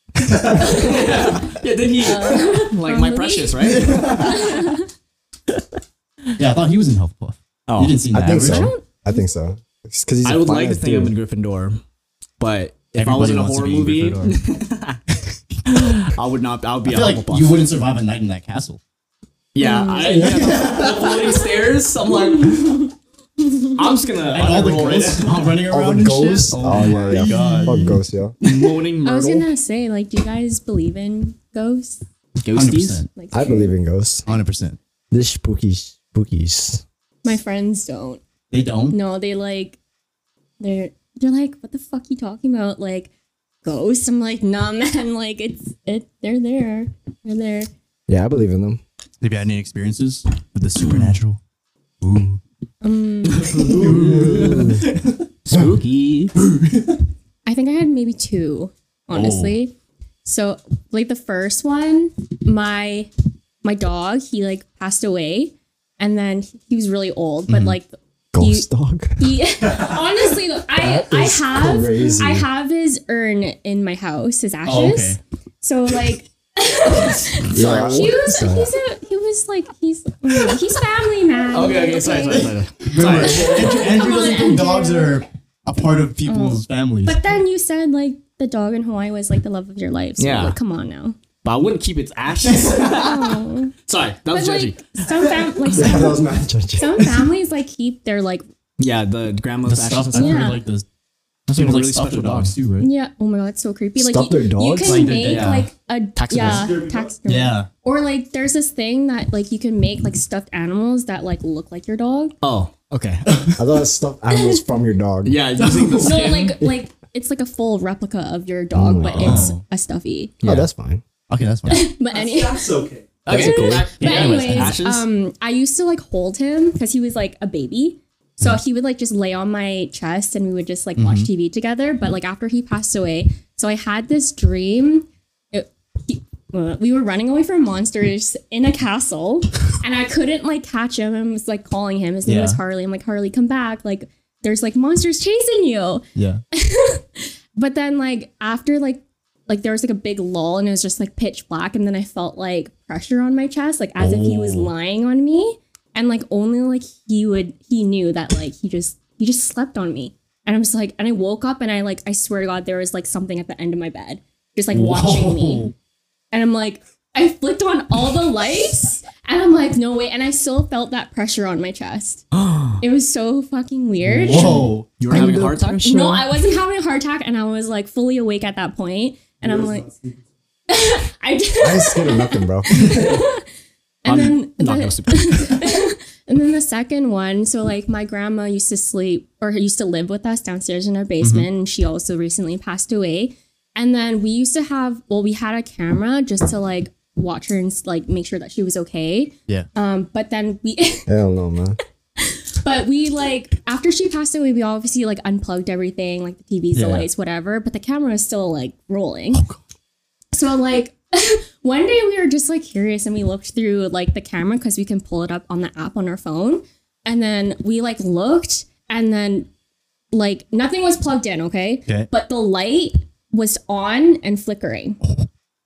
Yeah, did he? like From my movie? precious, right? yeah, I thought he was in Hufflepuff. Oh, you didn't see I that. think right? so. I think so. Because he's. I a would like to fine-ass think I'm in dude. Gryffindor, but if I was Everybody in a wants to horror be movie, Gryffindor. I would not. I would I be a feel Hufflepuff. like you wouldn't survive a night in that castle. yeah, I, yeah, the, the floating stairs. I'm like, I'm just gonna And all the roll right ghosts all running around All the and ghosts. shit. Oh, yeah, yeah. Fuck ghosts, yeah. in. moaning I was Myrtle. gonna say, like, do you guys believe in ghosts? Hundred Ghosties. percent. Like, I believe in ghosts. Hundred percent. This spooky, spookies. my friends don't. They don't. No, they like, they're they're like, what the fuck you talking about? Like, ghosts? I'm like, nah, man. Like, it's it. They're there. They're there. Yeah, I believe in them. Maybe I had any experiences with the supernatural. Ooh. Spooky. I think I had maybe two, Oh. honestly. So like the first one, my my dog, he like passed away and then he was really old, but like he, Mm-hmm. Ghost dog. he honestly though, I That I is have crazy. I have his urn in my house, his ashes. Oh, okay. So like Yeah. he was he's a he was like he's he's family man. Okay, okay, sorry, sorry, sorry. Remember, Andrew, Andrew Come on, doesn't think dogs Andrew. Oh. are a part of people's families. But then you said like the dog in Hawaii was like the love of your life. So Yeah. like, come on now. But I wouldn't keep its ashes. Oh. sorry, that was But judgy. like some fam- like That some, was not judging. some families like keep their like Yeah, the the grandma's stuff ashes. that's Yeah. really like the that's what People like really stuffed special with dogs dogs. too, right? yeah oh my god it's so creepy like Stuff you, their you dogs? can Like their make dad. like a Taxidermist. yeah taxidermist Yeah. or like there's this thing that like you can make like stuffed animals that like look like your dog Oh, okay. I thought it stuffed animals from your dog. Yeah, using the no skin. like like it's like a full replica of your dog but it's a stuffy Oh, that's fine. Okay, that's fine. but any That's okay. okay, okay. back- But yeah, anyways, ashes. um, I used to like hold him because he was like a baby. So he would like just lay on my chest and we would just like watch TV together. But like after he passed away, so I had this dream. It, he, uh, we were running away from monsters in a castle, and I couldn't like catch him. and was like calling him. His name was Yeah. Harley. I'm like Harley, come back! Like there's like monsters chasing you Yeah. but then like after like like there was like a big lull and it was just like pitch black and then i felt like pressure on my chest like as if he was Oh. lying on me and like only like he would he knew that like he just he just slept on me and i'm just like and i woke up and i like i swear to god there was like something at the end of my bed just like watching me and i'm like i flicked on all the lights and i'm like no way and i still felt that pressure on my chest it was so fucking weird Whoa. you were having a heart attack. no, I wasn't having a heart attack, and I was like fully awake at that point, and I'm like, I I did. ain't scared of nothing, bro. And then, Not gonna the, sleep. and then the second one. So like my grandma used to sleep or used to live with us downstairs Mm-hmm. in our basement, and she also recently passed away. And then we used to have well, we had a camera just to like watch her and like make sure that she was okay. Yeah. Um, but then we. Hell no, man. But we like after she passed away, we obviously like unplugged everything, like the TVs, the Yeah. Oh, lights, whatever. But the camera is still like rolling. so like one day we were just like curious and we looked through like the camera because we can pull it up on the app on our phone. And then we like looked and then like nothing was plugged in, okay? Okay. But the light was on and flickering. Oh.